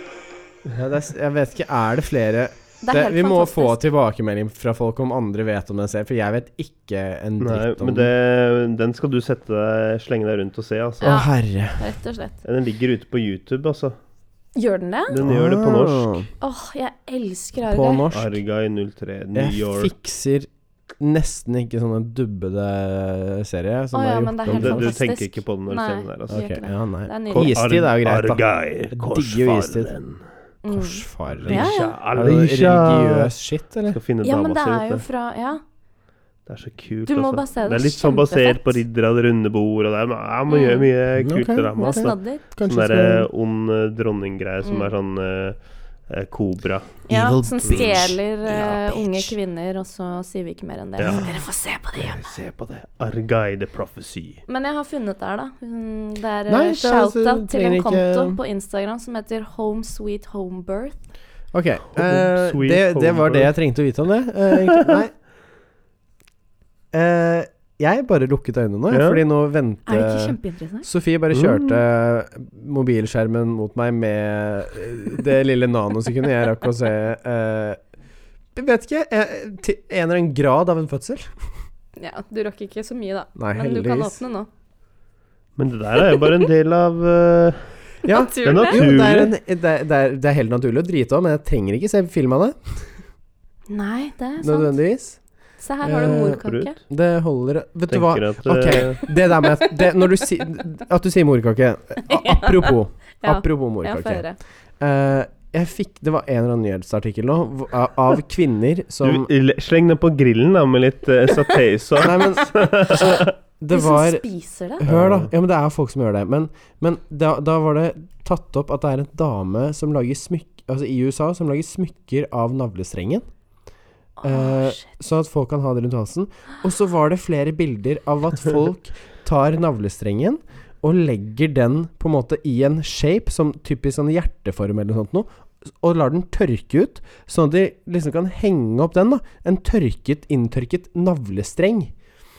ja, det er, s- Jeg vet ikke, er det flere Det er det, helt Vi må fantastisk. få tilbakemelding fra folk om andre vet om den serien, for jeg vet ikke en Nei, dritt om men det, den skal du sette deg, slenge deg rundt og se, altså. Å, Ja. herre. Rett og slett. Den ligger ute på YouTube, altså. Gjør den det? Ah. Den gjør det på norsk. Åh, jeg elsker På Argar. norsk. Argai 03, New Jeg York. fikser nesten ikke sånne dubbede serier. Som Å ja, er men det Du, er helt gjort om du fantastisk. tenker ikke på den når du ser den der, altså. gjør til- ikke Ok, det. ja, Det nei. er Kor- nydelig. Istid er jo greit, da. Argai, digger jo istid. korsfareren. Mm. Korsfareren. Ja, ja. Kjære Er det Alicia. religiøs shit, eller? Skal finne Ja, dama men det si, er vet jo du. fra Ja. Det er så kult, Du må altså. bare se det, det er litt sånn basert kjempefett. Mm. på Ridder av det runde bord, og det er ma- ja, man gjør mye kult Ok, til dem. Med Altså. snadder. Sånn derre Kanskje skal ond eh, dronninggreie som Mm. er sånn eh, eh, Kobra. Ja, Evil som bitch. stjeler eh, Ja, bitch. unge kvinner, og så sier vi ikke mer enn det. Ja. Så dere får se på det. Dere, Se på det. Argai the Prophecy. Men jeg har funnet der, da. Mm, Det Nei, er eh, det er altså- shout-out til en trenger ikke- konto på Instagram som heter Home Sweet Home Birth. Ok, eh, sweet det, det var home det jeg trengte å vite om det. eh, egentlig. nei. Eh, jeg bare lukket øynene nå, Ja. fordi nå Er det ikke venter kjempeinteressant? Sofie Mm. bare kjørte mobilskjermen mot meg med eh, det lille nanosekundet jeg rakk å se eh, jeg Vet ikke. eh, til en eller annen grad av en fødsel. Ja, du rakk ikke så mye, da. Nei, Men du kan heldigvis. åpne nå. Men det der er jo bare en del av eh, Ja, Det er Naturlig. jo, det er, naturlig. en, det, er, det er- det er helt naturlig å drite om, men jeg trenger ikke se filmene Nei, det er sant. nødvendigvis. Se her Eh, har du morkake. Absolutt. Det holder Vet du hva? Tenker at Ok, eh, det der med at- det, Når du si, at du sier morkake a- Apropos, Ja, apropos ja, morkake. få høre. Eh, jeg fikk, det var en eller annen nyhetsartikkel nå hvor- av, av kvinner som du, le- Sleng den på grillen da med litt uh, satésaus. Nei, men så, De Det som var spiser det. Hør, da. Ja, men det er folk som gjør det. Men, men da, da var det tatt opp at det er en dame som lager smyk, altså i USA som lager smykker av navlestrengen. Åh, Eh, shit. sånn at folk kan ha det rundt halsen. Og så var det flere bilder av at folk tar navlestrengen og legger den på en måte i en shape, som typisk sånn hjerteform eller noe sånt noe, og lar den tørke ut, sånn at de liksom kan henge opp den, da. En tørket, inntørket navlestreng.